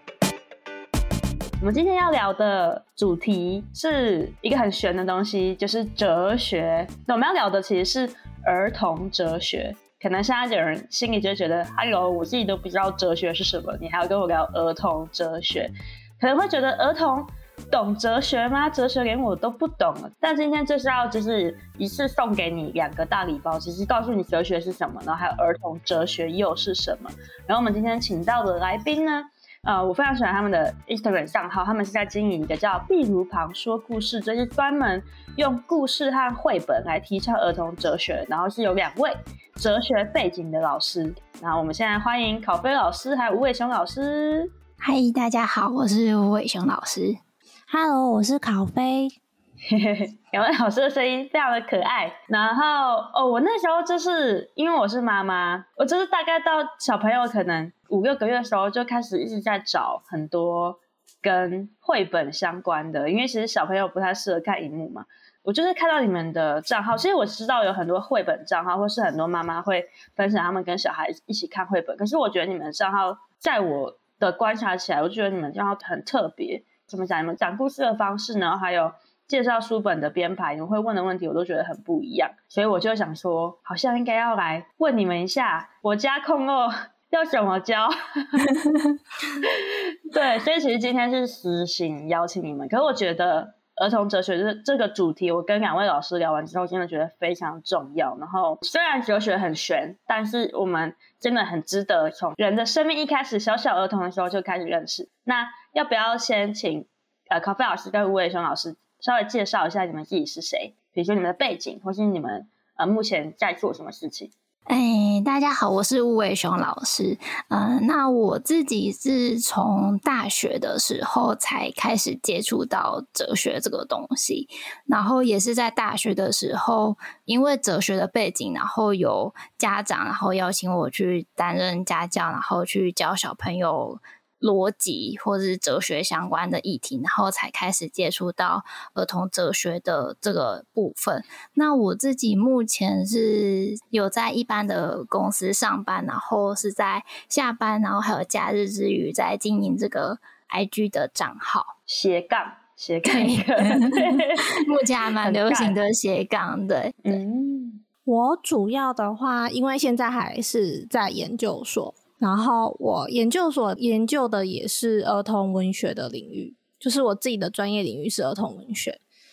我们今天要聊的主题是一个很玄的东西，就是哲学。那我们要聊的其实是儿童哲学。可能现在有人心里就觉得，哎呦，我自己都不知道哲学是什么，你还要跟我聊儿童哲学，可能会觉得儿童懂哲学吗？哲学连我都不懂。但今天就是要就是一次送给你两个大礼包，其实告诉你哲学是什么，然后还有儿童哲学又是什么。然后我们今天请到的来宾呢？呃，我非常喜欢他们的 Instagram 账号，他们是在经营一个叫“壁炉旁说故事”，这是专门用故事和绘本来提倡儿童哲学，然后是有两位哲学背景的老师。那我们现在欢迎考菲老师还有吴伟雄老师。嗨，大家好，我是吴伟雄老师。Hello，我是考菲。两位老师的声音非常的可爱。然后哦，我那时候就是因为我是妈妈，我就是大概到小朋友可能。五六个月的时候就开始一直在找很多跟绘本相关的，因为其实小朋友不太适合看荧幕嘛。我就是看到你们的账号，其实我知道有很多绘本账号，或是很多妈妈会分享他们跟小孩一起看绘本。可是我觉得你们的账号，在我的观察起来，我觉得你们账号很特别。怎么讲？你们讲故事的方式呢？还有介绍书本的编排，你们会问的问题，我都觉得很不一样。所以我就想说，好像应该要来问你们一下，我家控肉。要怎么教？对，所以其实今天是实行邀请你们。可是我觉得儿童哲学这这个主题，我跟两位老师聊完之后，真的觉得非常重要。然后虽然哲学很玄，但是我们真的很值得从人的生命一开始，小小儿童的时候就开始认识。那要不要先请呃考菲老师跟吴伟雄老师稍微介绍一下你们自己是谁？比如说你们的背景，或是你们呃目前在做什么事情？哎，大家好，我是吴伟雄老师。嗯、那我自己是从大学的时候才开始接触到哲学这个东西，然后也是在大学的时候，因为哲学的背景，然后有家长，然后邀请我去担任家教，然后去教小朋友。逻辑或者是哲学相关的议题，然后才开始接触到儿童哲学的这个部分。那我自己目前是有在一般的公司上班，然后是在下班，然后还有假日之余在经营这个 IG 的账号斜杠斜杠一个，目前还蛮流行的斜杠。对，嗯，我主要的话，因为现在还是在研究所。然后我研究所研究的也是儿童文学的领域，就是我自己的专业领域是儿童文学。